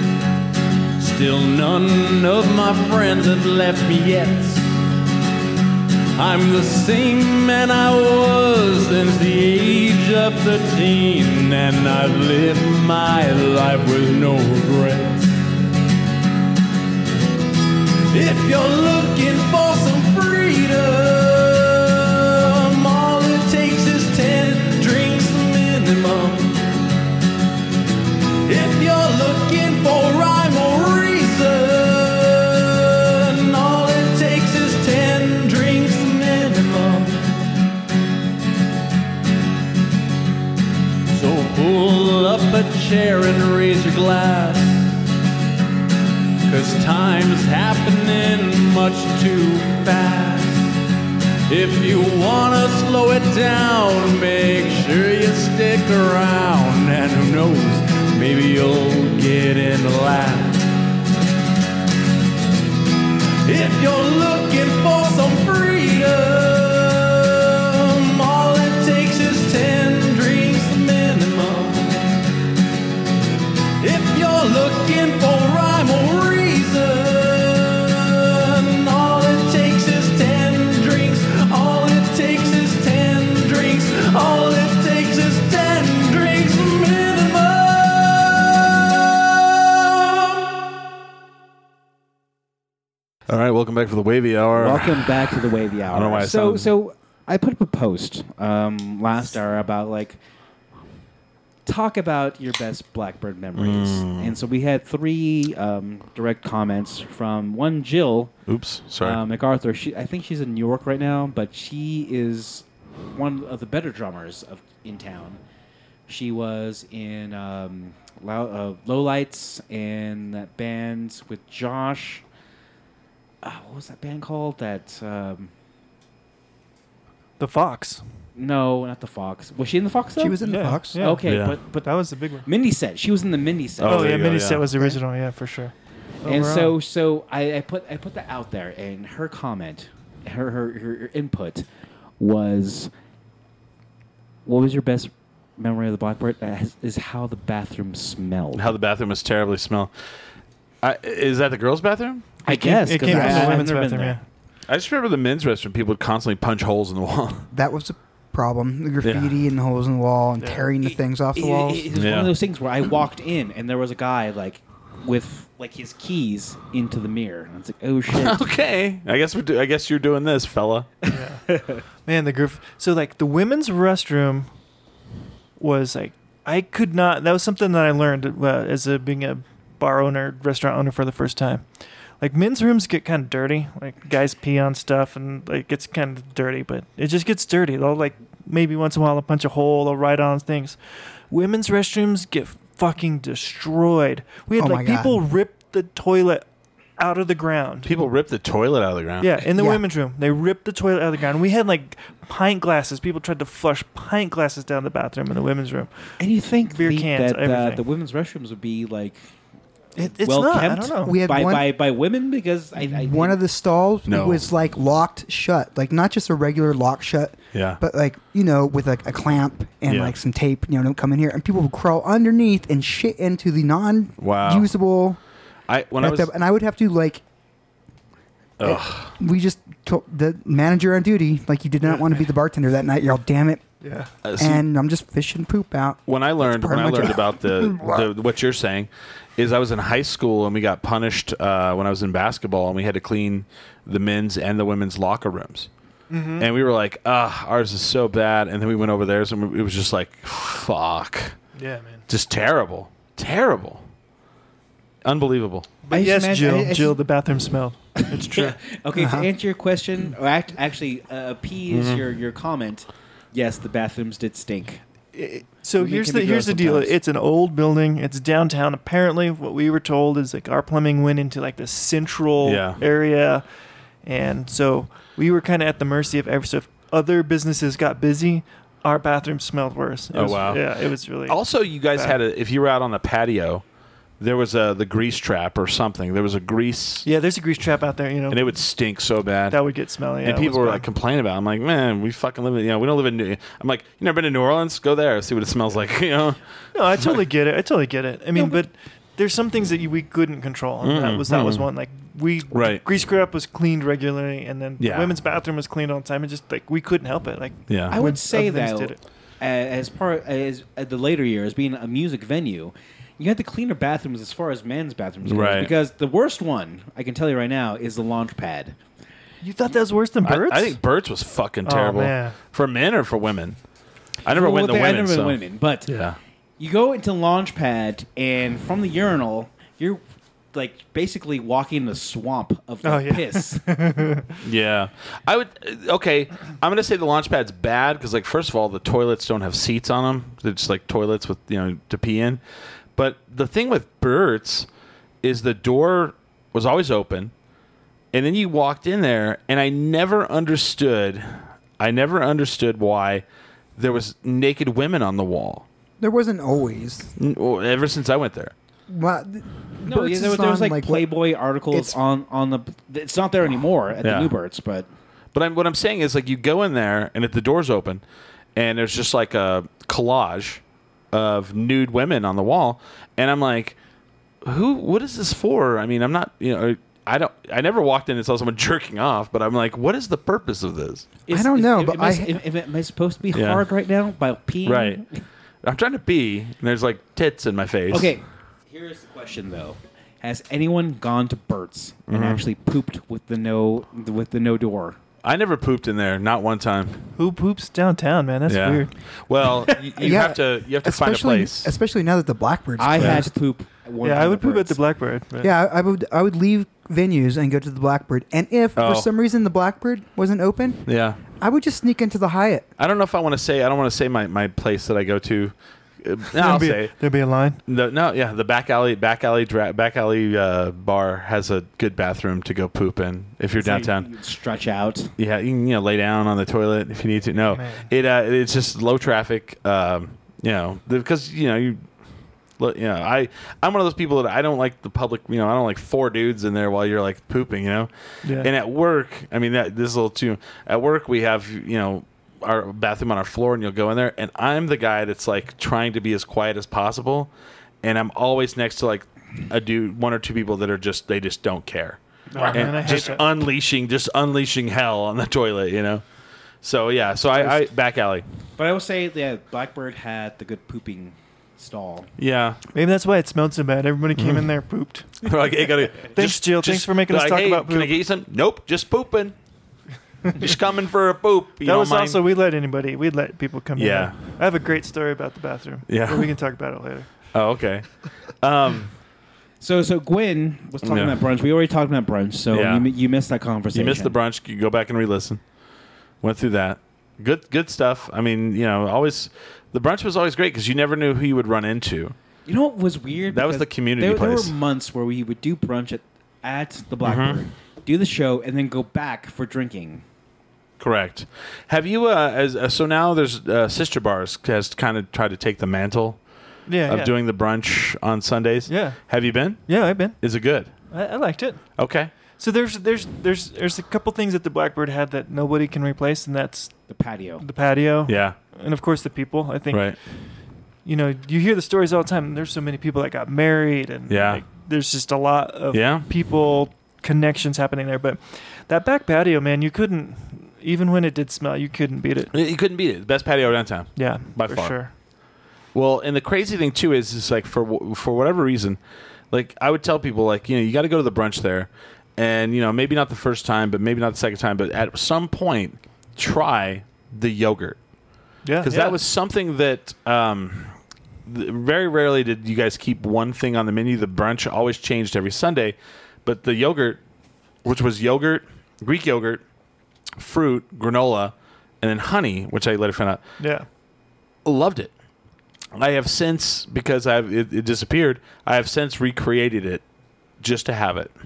Still, none of my friends have left me yet. I'm the same man I was since the age of 13, and I've lived my life with no regrets. If you're looking for some freedom, all it takes is 10 drinks minimum. If you're looking for rhyme or reason, all it takes is 10 drinks minimum. So pull up a chair and raise your glass. Cause time's happening much too fast. If you wanna slow it down, make sure you stick around. And who knows, maybe you'll get in the laugh. If you're looking for some freedom, all it takes is ten drinks minimum. If you're looking for rhyme or reason, all it takes is ten drinks. All it takes is ten drinks. All it takes is ten drinks minimum. All right, welcome back for the Wavy Hour. Welcome back to the Wavy Hour. don't know why I so sound- so I put up a post um, last hour about like talk about your best Blackbird memories, Mm. and so we had three um, direct comments from one Jill Oops, sorry. uh, MacArthur. She I think she's in New York right now, but she is one of the better drummers of in town. She was in um, Low, uh, Low Lights and that band with Josh uh, what was that band called? That um, The Fox. no, not the Fox. Was she in the Fox? Though? She was in the Yeah, Fox. yeah. Okay, Yeah. but but That was the big one. Mindy set. She was in the Mindy set. Oh, Oh, there yeah, you go, mini yeah. set was the original. Yeah, for sure. Oh, and we're so on. so I, I put I put that out there, and her comment, her her, her her input was, "What was your best memory of the Blackbird? Uh, Is, is how the bathroom smelled." How the bathroom is terribly smell. I, is that the girls' bathroom? I guess it 'cause came I- from I've the women's never been bathroom. Yeah. I there. just remember the men's restroom. People would constantly punch holes in the wall. That was the problem. The graffiti and the holes in the wall and tearing the things off the It- walls. It, it was one Yeah. of those things where I walked in and there was a guy like with like his keys into the mirror, and I was like, "Oh shit." okay, I guess we do, I guess you're doing this, fella. Man, the group. So like the women's restroom was like I could not. That was something that I learned uh, as a being a bar owner, restaurant owner for the first time. Like men's rooms get kind of dirty. Like guys pee on stuff and like it's kind of dirty, but it just gets dirty. They'll like maybe once in a while they'll punch a hole, they'll write on things. Women's restrooms get fucking destroyed. We had Oh like my God. people rip the toilet out of the ground. People rip the toilet out of the ground. Yeah, in the Yeah. women's room, they ripped the toilet out of the ground. We had like pint glasses. People tried to flush pint glasses down the bathroom in the women's room. And you think Beer the- cans, that uh, everything. the women's restrooms would be like It, it's well not. kept I don't know. We had by, one- by by women because I, I one of the stalls No. was like locked shut, like not just a regular lock shut, Yeah. but like you know with like a clamp and Yeah. like some tape. You know, don't come in here, and people would crawl underneath and shit into the Wow. non-usable. I when I was bathtub, and I would have to like. eh, Ugh. We just told the manager on duty, like you did not want to be the bartender that night. You're all damn it, Yeah. uh, see, and I'm just fishing poop out. when I learned part when of I my learned job. about the, the what you're saying is I was in high school and we got punished uh, when I was in basketball and we had to clean the men's and the women's locker rooms. Mm-hmm. And we were like, ah, ours is so bad. And then we went over theirs and we- it was just like, fuck. Yeah, man. Just terrible. Terrible. Unbelievable. But I just yes, imagine- Jill. I- I just- Jill, the bathroom smelled. It's true. Okay, to answer your question, or act, actually uh, appease your, your comment, yes, the bathrooms did stink. So They here's can the be gross here's the deal. sometimes. It's an old building. It's downtown. Apparently, what we were told is like our plumbing went into like the central Yeah. area, and so we were kind of at the mercy of every. So if other businesses got busy, our bathroom smelled worse. It Oh, was- wow. Yeah, it was really. Also, you guys had Bad. a, if you were out on the patio, there was a the grease trap or something. There was a grease, Yeah, there's a grease trap out there. You know and it would stink so bad. that would get smelly. yeah, and it people was were bad. like complaining about. It. I'm like, man, we fucking live in. You know, we don't live in. New-. I'm like, you never been to New Orleans? Go there, see what it smells like. You know, No, I totally get it. I totally get it. I mean, but, there's some things that you, we couldn't control. And that Mm, was that was mm. one like we Right. grease grip was cleaned regularly, and then the Yeah. women's bathroom was cleaned all the time. And just like we couldn't help it. Like yeah. I would When say other things that did it. as part as at the later years being a music venue, you had the cleaner bathrooms as far as men's bathrooms goes, Right. because the worst one I can tell you right now is the launch pad. you thought that was worse than I- birds. I, think Birds was fucking Oh, terrible man. for men or for women. I never Well, went the they- I women. never so. went women, but Yeah, you go into Launchpad, and from the urinal, you're like basically walking the swamp of like, Oh, yeah. piss. yeah. I would. uh, Okay, I'm gonna say the launch pad's bad because, like, first of all, the toilets don't have seats on them. They're just like toilets with you know to pee in. But the thing with Birds is the door was always open, and then you walked in there, and I never understood. I never understood why there was naked women on the wall. There wasn't always. N- well, Ever since I went there. Well, no, yeah, there was, there was like, Playboy articles it's- on on the. It's not there anymore at Yeah. the Newberts, but But I'm, what I'm saying is, like, you go in there and if the door's open, and there's just like a collage of nude women on the wall, and I'm like, who? What is this for? I mean, I'm not, you know, I don't, I never walked in and saw someone jerking off, but I'm like, what is the purpose of this? I don't know, but am I, I- am, am- am I supposed to be Yeah. hard right now by Mm-hmm. peeing? I'm trying to pee, and there's like tits in my face. Okay. Here's the question though: Has anyone gone to Burt's and Mm-hmm. actually pooped with the no with the no door? I never pooped in there, not one time. who poops downtown, man? That's yeah. weird. Well, you, you Yeah, have to, you have to find a especially, place. Especially now that the Blackbird's I closed. had to poop. at One Yeah, time I would poop at Burt's. the Blackbird. but- Yeah, I I would I would leave venues and go to the Blackbird. And if Oh. for some reason the Blackbird wasn't open, yeah. I would just sneak into the Hyatt. I don't know if I want to say. I don't want to say my, my place that I go to. Uh, no, I'll there'd be, say there'd be a line. the, no. Yeah, the back alley, back alley, dra- back alley uh, bar has a good bathroom to go poop in if you're So you- downtown. you stretch out. yeah, you can you know lay down on the toilet if you need to. No, Man. it uh, it's just low traffic. Um, you know, because you know you. Look, you know, I I'm one of those people that I don't like the public. You know, I don't like four dudes in there while you're like pooping. You know, Yeah. and at work, I mean that this is a little too. At work, we have you know our bathroom on our floor, and you'll go in there, and I'm the guy that's like trying to be as quiet as possible, and I'm always next to like a dude, one or two people that are just they just don't care, man, I and hate just that. unleashing, just unleashing hell on the toilet, you know. So yeah, so I, I back alley. But I will say, yeah, Blackbird had the good pooping stall. Yeah, Maybe that's why it smelled so bad. Everybody Mm-hmm. came in there, pooped. like, hey, gotta, Thanks, Jill. Thanks for making us like, talk hey, about Can I poop. get you some? Nope, just pooping. just coming for a poop. You that don't was mind? also we let anybody. We let people come Yeah. in. there. I have a great story about the bathroom. Yeah. but we can talk about it later. Oh, okay. Um, So, so Gwen was talking Yeah. about brunch. We already talked about brunch, so Yeah. you, mi- you missed that conversation. You missed the brunch. You go back and re-listen. Went through that. Good, good stuff. I mean, you know, always the brunch was always great because you never knew who you would run into. You know what was weird? That was Because the community there, place. Mm-hmm. There were months where we would do brunch at, at the Blackbird, do the show, and then go back for drinking. Correct. Have you? Uh, as uh, so now, there's uh, sister bars has kind of tried to take the mantle Yeah, of yeah. doing the brunch on Sundays. Yeah. Have you been? Yeah, I've been. Is it good? I, I liked it. Okay. So there's there's there's there's a couple things that the Blackbird had that nobody can replace, and that's The patio. the patio. Yeah. And of course the people. I think Right. you know you hear the stories all the time. and There's so many people that got married, and Yeah. like, there's just a lot of Yeah. people connections happening there. But that back patio, man, you couldn't even when it did smell, you couldn't beat it. You couldn't beat it. Best patio downtown. Yeah, By for far. sure. Well, and the crazy thing too is, is like for wh- for whatever reason, like I would tell people, like you know, you got to go to the brunch there, and you know, maybe not the first time, but maybe not the second time, but at some point, try the yogurt Yeah, because yeah. that was something that um, th- very rarely did you guys keep one thing on the menu. The brunch always changed every Sunday, but the yogurt, which was yogurt, Greek yogurt, fruit, granola, and then honey, which I later found out yeah. loved it. I have since because I've it, it disappeared. I have since recreated it just to have it.